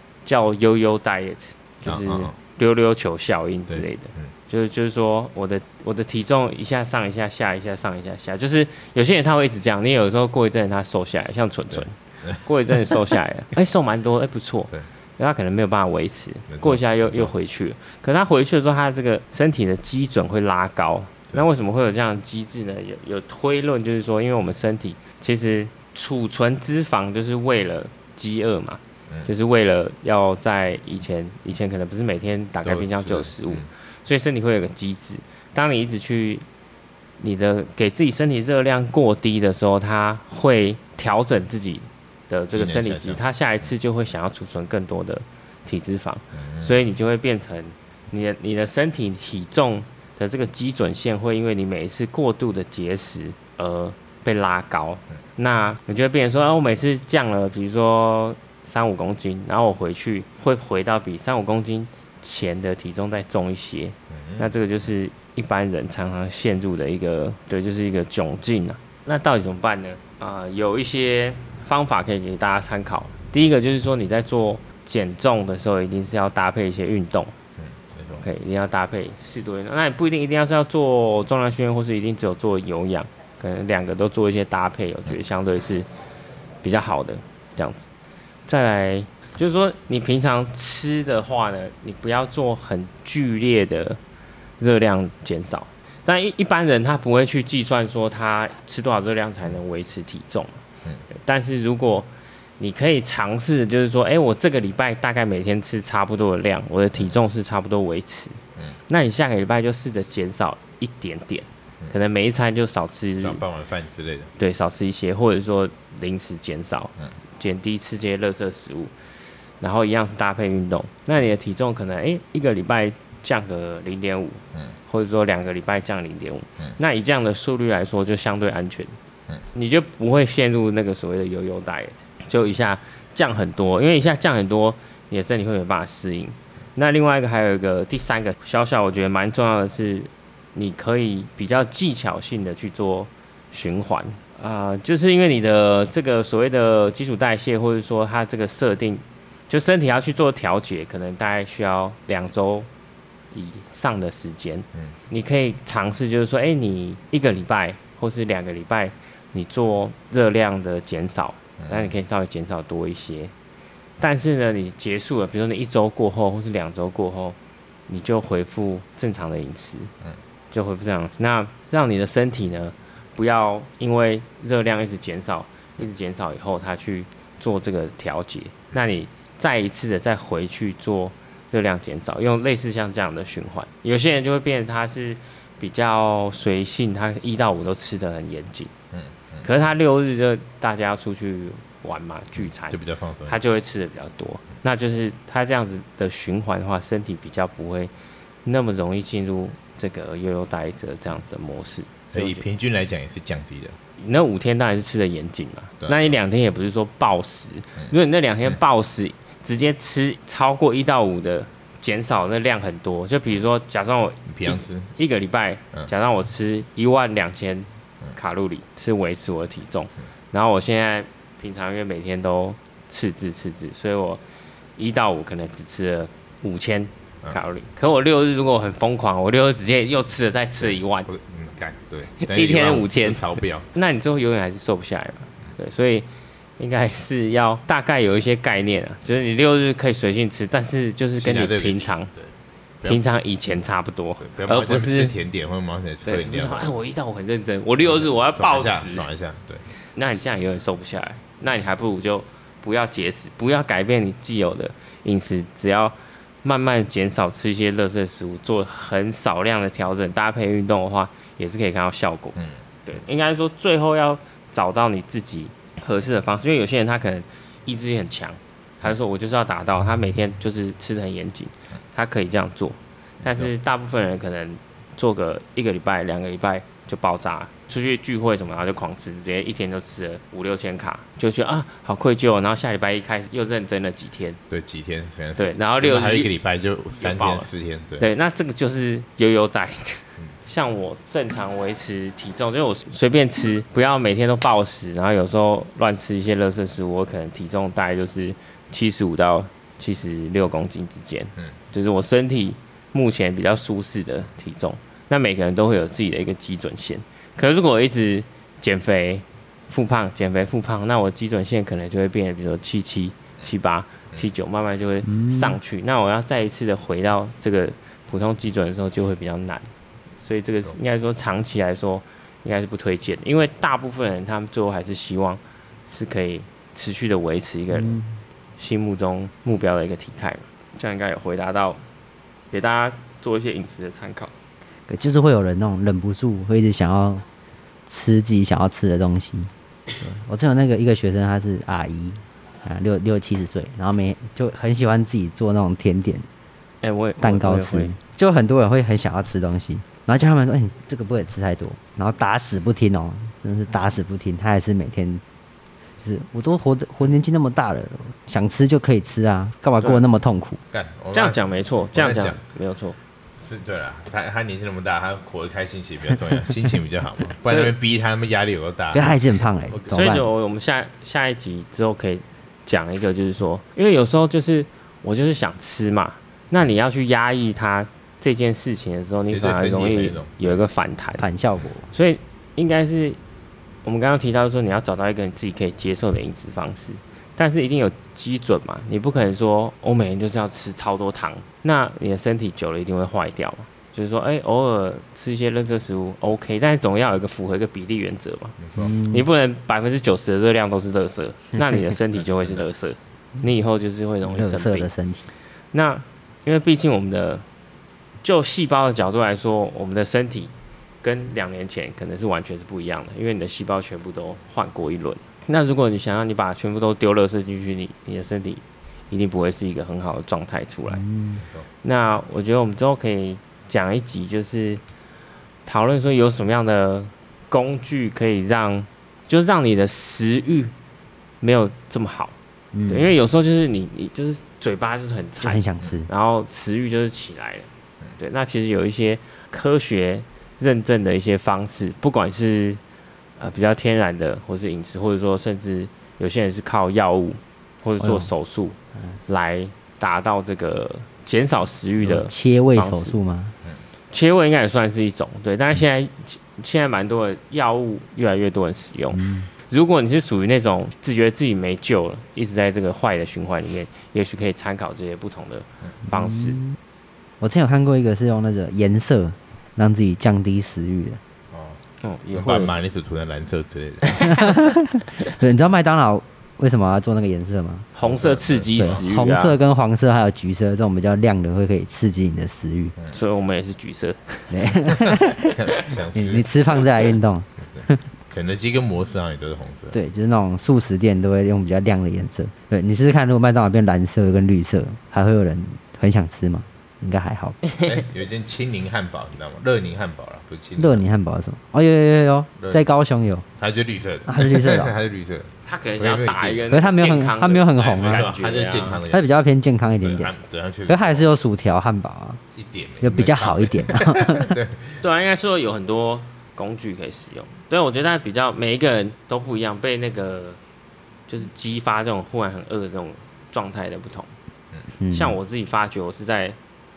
叫悠悠 diet，就是嗯嗯嗯溜溜球效应之对类的。嗯就是就是说，我的我的体重一下上一下下，一下上一下下，就是有些人他会一直这样，你有时候过一阵子他瘦下来，像蠢蠢， 过一阵子瘦下来了，哎、瘦蛮多，哎、不错，对然后他可能没有办法维持没错，过一下又没错又回去了，可他回去的时候，他这个身体的基准会拉高，对那为什么会有这样的机制呢？有有推论就是说，因为我们身体其实储存脂肪就是为了饥饿嘛。嗯就是为了要在以前，以前可能不是每天啊打开冰箱就有食物，嗯所以身体会有个机制，当你一直去你的给自己身体热量过低的时候，它会调整自己的这个生理机机能下降制，它下一次就会想要储存更多的体脂肪，嗯所以你就会变成你的你的身体体重的这个基准线会因为你每一次过度的节食而被拉高，那你就会变成说，啊，我每次降了，比如说三五公斤，然后我回去会回到比三五公斤前的体重再重一些，那这个就是一般人常常陷入的一个，对，就是一个窘境啊。那到底怎么办呢？啊、有一些方法可以给大家参考。第一个就是说，你在做减重的时候，一定是要搭配一些运动没错， ，OK，一定要搭配适度运动。那也不一定一定要是要做重量训练，或是一定只有做有氧，可能两个都做一些搭配，我觉得相对是比较好的这样子。再来就是说，你平常吃的话呢，你不要做很剧烈的热量减少。但一一般人他不会去计算说他吃多少热量才能维持体重。嗯但是如果你可以尝试，就是说，哎、我这个礼拜大概每天吃差不多的量，我的体重是差不多维持。嗯那你下个礼拜就试着减少一点点，嗯可能每一餐就少吃像傍晚饭之类的，对，少吃一些，或者说零食减少嗯，减低吃这些垃圾食物，然后一样是搭配运动。那你的体重可能诶、一个礼拜降个零点五嗯，或者说两个礼拜降零点五嗯，那以这样的速率来说就相对安全嗯，你就不会陷入那个所谓的悠悠 diet，就一下降很多，因为一下降很多，你的身体会没办法适应。那另外一个还有一个第三个小小，我觉得蛮重要的是，你可以比较技巧性的去做循环啊、就是因为你的这个所谓的基础代谢，或者说它这个设定，就身体要去做调节，可能大概需要两周以上的时间。嗯你可以尝试就是说，哎、你一个礼拜或是两个礼拜，你做热量的减少，嗯但你可以稍微减少多一些。但是呢，你结束了，比如说你一周过后，或是两周过后，你就恢复正常的饮食，嗯就恢复正常饮食。那让你的身体呢，不要因为热量一直减少，一直减少以后，它去做这个调节。那你再一次的再回去做热量减少，用类似像这样的循环。有些人就会变得他是比较随性，他一到五都吃的很严谨，嗯可是他六日就大家要出去玩嘛，聚餐就，比较放松。他就会吃的比较多。那就是他这样子的循环的话，身体比较不会那么容易进入这个悠悠呆的这样子的模式。所以我以觉得平均来讲也是降低的。你那五天当然是吃的严谨嘛对，啊嗯那你两天也不是说暴食。如果你那两天暴食，直接吃超过一到五的减少，那量很多。就比如说，假装我你平常吃，一个礼拜嗯，假让我吃一万两千卡路里是维持我的体重，嗯然后我现在平常因为每天都赤字赤字，所以我一到五可能只吃了五千嗯卡路里，可我六日如果我很疯狂，我六日直接又吃了再吃了一万，我嗯干 对，一天五千超标。那你最后永远还是瘦不下来嘛。对，所以应该是要大概有一些概念啊，就是你六日可以随性吃，但是就是跟现在你这个平常对不要平常以前差不多 对，，不而要忙不着吃是。甜点或者忙着喝对，饮你就料说，。啊哎，我一到我很认真，我六日我要爽暴一食下，，爽一下，对，那你这样永远瘦不下来，那你还不如就不要节食，不要改变你既有的饮食，只要慢慢减少吃一些垃圾食物，做很少量的调整，搭配运动的话，也是可以看到效果。嗯，对，应该说最后要找到你自己合适的方式，因为有些人他可能意志力很强，他就说我就是要达到，他每天就是吃的很严谨，他可以这样做，但是大部分人可能做个一个礼拜、两个礼拜就爆炸了，出去聚会什么，然后就狂吃，直接一天就吃了五六千卡，就觉得啊好愧疚哦，然后下礼拜一开始又认真了几天，对，几天可能是对，然后六还有一个日礼拜就三爆天了四天，对，对，那这个就是悠悠带。嗯像我正常维持体重，就是我随便吃，不要每天都暴食，然后有时候乱吃一些垃圾食物，我可能体重大概就是七十五到七十六公斤之间，嗯嗯，就是我身体目前比较舒适的体重。那每个人都会有自己的一个基准线，可是如果我一直减肥、复胖、减肥、复胖，那我基准线可能就会变得，比如说七七、七八、七九，慢慢就会上去。那我要再一次的回到这个普通基准的时候，就会比较难。所以这个应该说长期来说应该是不推荐的，因为大部分人他们最后还是希望是可以持续的维持一个嗯人心目中目标的一个体态嘛。这样应该有回答到，给大家做一些饮食的参考。可就是会有人那种忍不住会一直想要吃自己想要吃的东西。对我之前有那个一个学生，他是阿姨啊，六六七十岁，然后每就很喜欢自己做那种甜点哎、我也蛋我糕也会吃，就很多人会很想要吃东西，然后叫他们说：“哎、你这个不可以吃太多。”然后打死不听哦，真的是打死不听，他还是每天。就是我都活着活年纪那么大了，想吃就可以吃啊，干嘛过得那么痛苦？干我这样妈讲没错，这在样讲讲没有错。是对了，他他年纪那么大，他活得开心其实比 较重要，心情比较好嘛，不然他们逼他们压力有多大可？他还是很胖哎、我怎啊所么以办就？我们下下一集之后可以讲一个，就是说，因为有时候就是我就是想吃嘛，那你要去压抑它这件事情的时候，你绝对反而分裂容的易那种有一个反弹。反效果，所以应该是我们刚刚提到说，你要找到一个你自己可以接受的饮食方式，但是一定有基准嘛，你不可能说我每天就是要吃超多糖，那你的身体久了一定会坏掉嘛。就是说，哎、偶尔吃一些垃圾食物 OK，但是总要有一个符合一个比例原则嘛。没错嗯你不能百分之九十的热量都是垃圾，那你的身体就会是垃圾，你以后就是会容易热生色病的。身体，那因为毕竟我们的就细胞的角度来说，我们的身体跟两年前可能是完全是不一样的，因为你的细胞全部都换过一轮。那如果你想要你把全部都丢垃圾进去，你你的身体一定不会是一个很好的状态出来。那我觉得我们之后可以讲一集，就是讨论说有什么样的工具可以让，就是让你的食欲没有这么好，嗯对，因为有时候就是你你就是嘴巴就是很就馋很，想吃，然后食欲就是起来了。对，那其实有一些科学认证的一些方式，不管是呃比较天然的，或是饮食，或者说甚至有些人是靠药物或者哎呦做手术来达到这个减少食欲的切胃方手式术吗？切胃应该也算是一种，对，但是现在、现在蛮多的药物越来越多人使用。如果你是属于那种自觉得自己没救了，一直在这个坏的循环里面，也许可以参考这些不同的方式。嗯我之前有看过一个是用那个颜色让自己降低食欲的，哦，嗯，也会把马铃薯涂成蓝色之类 的，对你知道麦当劳为什么要做那个颜色吗？红色刺激对食欲、啊，红色，跟黄色还有橘色这种比较亮的会可以刺激你的食欲。所以我们也是橘色。对，想你你吃吃胖再来运动，肯德基跟摩斯好像也都是红色。对，就是那种素食店都会用比较亮的颜色。对你试试看，如果麦当劳变蓝色跟绿色，还会有人很想吃吗？应该还好。哎，有一间青柠汉堡，你知道吗？乐宁汉堡啦，不是青热柠，尼汉堡是什么？哦，有有有有热有，尼在高雄有，它就绿色的，啊它是绿色 的哦它是绿色的，他可能想要打一个，可是它没有很它没有很红啊哎感觉没错，它就是健康的它样比子，较偏健康一点对点它，对，它确可是实它还是有薯条、汉堡啊，一点而已，有比较好一点。啊对啊，应该说有很多工具可以使用。对，我觉得比较每一个人都不一样，被那个就是激发这种忽然很饿的这种状态的不同。嗯像我自己发觉，我是在